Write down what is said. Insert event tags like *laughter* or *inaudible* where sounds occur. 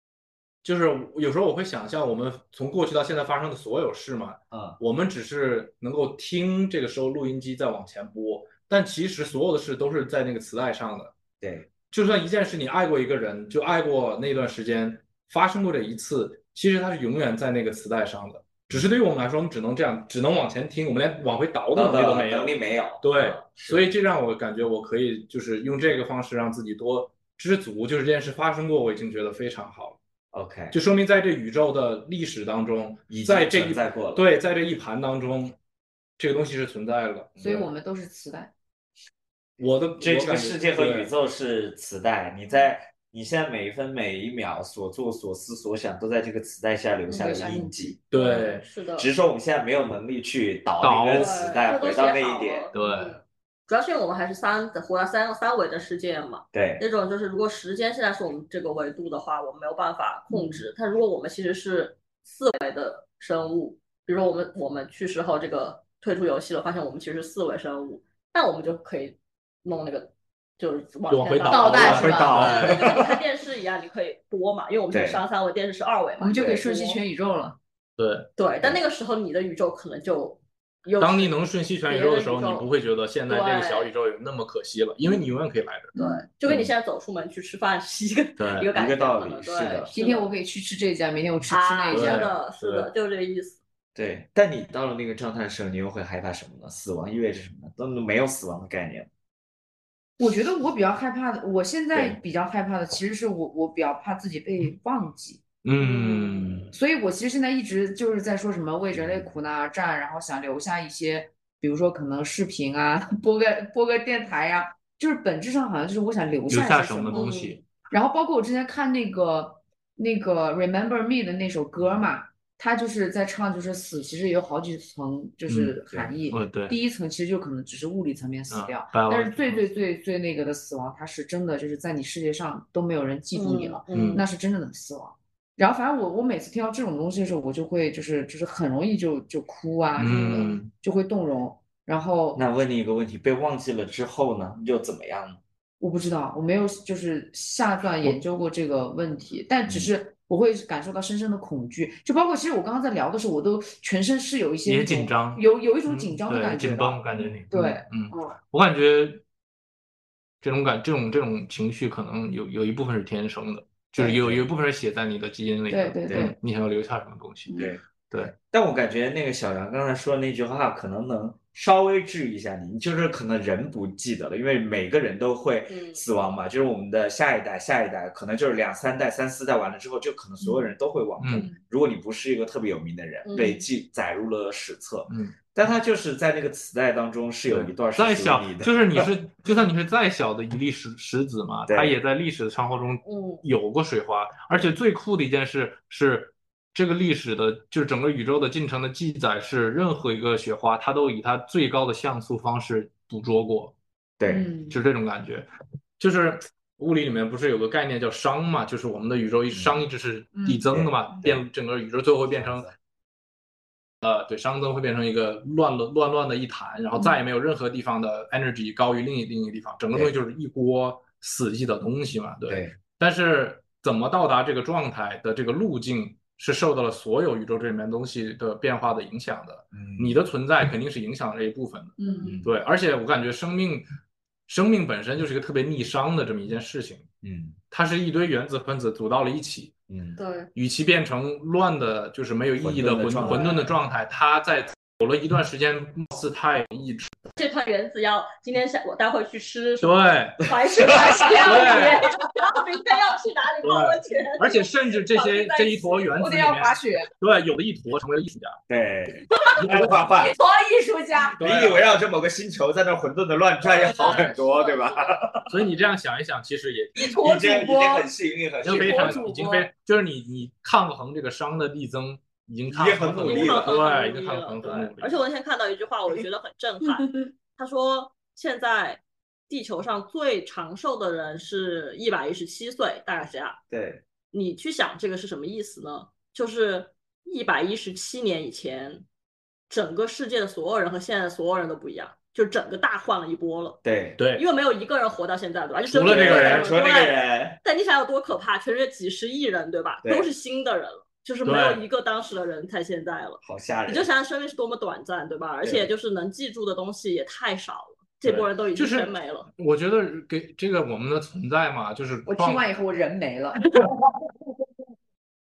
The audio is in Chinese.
就是有时候我会想象我们从过去到现在发生的所有事嘛，嗯，我们只是能够听这个时候录音机在往前播，但其实所有的事都是在那个磁带上的。对，就算一件事你爱过一个人，就爱过那段时间，发生过这一次，其实它是永远在那个磁带上的。只是对于我们来说，我们只能这样，只能往前听，我们连往回倒的能能力都没有。能力没有，嗯对，是所以这让我感觉我可以就是用这个方式让自己多知足，就是这件事发生过，我已经觉得非常好了， OK 就说明在这宇宙的历史当中已，经在这一存在过了对，在这一盘当中，这个东西是存在了。所以对我们都是磁带。我的这我这个感觉世界和对宇宙是磁带，你在你现在每一分每一秒所做所思所想都在这个磁带下嗯留下留了下印印记。对是的，只是说我们现在没有能力去导嗯导那根对磁带那都回到写那好一点了。对嗯主要是因为我们还是三活在三三维的世界嘛，对，那种就是如果时间现在是我们这个维度的话，我们没有办法控制。但如果我们其实是四维的生物，比如说我们我们去世后这个退出游戏了，发现我们其实是四维生物，那我们就可以弄那个就是往就往回前倒倒带往回是吧？倒对，就跟你看电视一样，你可以播嘛，因为我们现在对上三维，电视是二维嘛，我们就可以对瞬息全宇宙了。对，对，但那个时候你的宇宙可能就又当你是能瞬息全宇别宙的的时候，宇你宙不会觉得现在这个小对宇宙有那么可惜了，因为你永远可以来这儿。对，就跟你现在走出门去吃饭是一个对一个感嗯一觉个道可理能是对的是今天我可以去吃这家，明天我吃吃啊，那是一家家。的，是的，就这个意思。对，但你到了那个状态的时候，你又会害怕什么呢？死亡意味着什么呢？都没有死亡的概念。我觉得我比较害怕的，我现在对比较害怕的其实是我，我比较怕自己被忘记，嗯，所以我其实现在一直就是在说什么为人类苦难而战，然后想留下一些，比如说可能视频啊，播个播个电台呀、就是本质上好像就是我想留留下下些什么。么东西？然后包括我之前看那个那个 Remember Me 的那首歌嘛，他就是在唱，就是死其实有好几层，就是嗯对含义。嗯对第一层其实就可能只是物理层面死嗯掉， ，biology 但是最最最最那个的死亡，它是真的就是在你世界上都没有人记住你了，嗯那是真正的死亡。然后反正我我每次听到这种东西的时候，我就会就是就是很容易就就哭啊什么的，嗯就会动容。然后那问你一个问题，被忘记了之后呢，又怎么样呢？我不知道，我没有就是下段研究过这个问题，但嗯只是我会感受到深深的恐惧，就包括其实我刚刚在聊的时候，我都全身是有一些也那种紧张有有一种嗯紧张的对感觉紧的。绷感觉你对嗯，嗯我感觉这种感这种这种情绪可能有有一部分是天生的，就是对有对有一部分是写在你的基因里对的。对对嗯你想要留下什么东西？嗯对对。但我感觉那个小杨刚才说的那句话，可能能稍微治愈一下你，就是可能人不记得了，因为每个人都会嗯死亡嘛，就是我们的下一代、下一代，可能就是两三代、三四代完了之后，就可能所有人都会忘掉。嗯如果你不是一个特别有名的人，嗯被记载入了史册，嗯，但他就是在那个磁带当中是有一段是再属小于你，的，就是你是就算你是再小的一粒石石子嘛，对它也在历史的长河中嗯有过水花。而且最酷的一件事是，这个历史的，就是整个宇宙的进程的记载是，任何一个雪花，它都以它最高的像素方式捕捉过。对，嗯，就是这种感觉，就是物理里面不是有个概念叫熵嘛，就是我们的宇宙一熵一直是递增的嘛，嗯对变整个宇宙最后会变成，呃，对，熵增会变成一个乱乱乱乱的一潭，然后再也嗯没有任何地方的 energy 高于另一另一个地方，整个东西就是一锅死寂的东西嘛，对。对但是怎么到达这个状态的这个路径是受到了所有宇宙这里面东西的变化的影响的，嗯你的存在肯定是影响这一部分的。嗯，对，而且我感觉生命，生命本身就是一个特别逆商的这么一件事情，嗯它是一堆原子分子组到了一起，嗯对，与其变成乱的，就是没有意义的混沌的混状态嗯混沌的状态，它在走了一段时间，貌似它有意志，这团原子要今天下我待会去吃什么对， *laughs* 怀石料理， *laughs* 然后明天要去哪里泡温泉，而且甚至这些这一坨原我子得里要面滑，雪，对，有的一坨成为了艺术家，对，爱画画，一坨艺术家。对啊你以为绕着某个星球在那混沌的乱转要好很多，对啊吧？所以你这样想一想，其实也一坨你主这样已经播，很幸运，很已经幸非运我常了，主播已经非就是你你抗衡这个熵的递增，已经抗已经衡很了努力了对，很已经努抗力衡了，很对努力了，而且我那天看到一句话，我觉得很震 *laughs* 撼，他说现在地球上最长寿的人是一百一十七岁，大概是这样。对，你去想这个是什么意思呢？就是一百一十七年以前，整个世界的所有人和现在的所有人都不一样，就整个大换了一波了。对，对因为没有一个人活到现在，对吧？就只有除了你这个人除了这个对人，但你想有多可怕？全世界几十亿人，对吧？对都是新的人了，就是没对有一个当时的人才现在了。好吓你就人，想想生命是多么短暂，对吧？而且就是能记住的东西也太少了，这波人都已就经是全没了。我觉得给这个我们的存在嘛，就是我创听完以后，我人没了。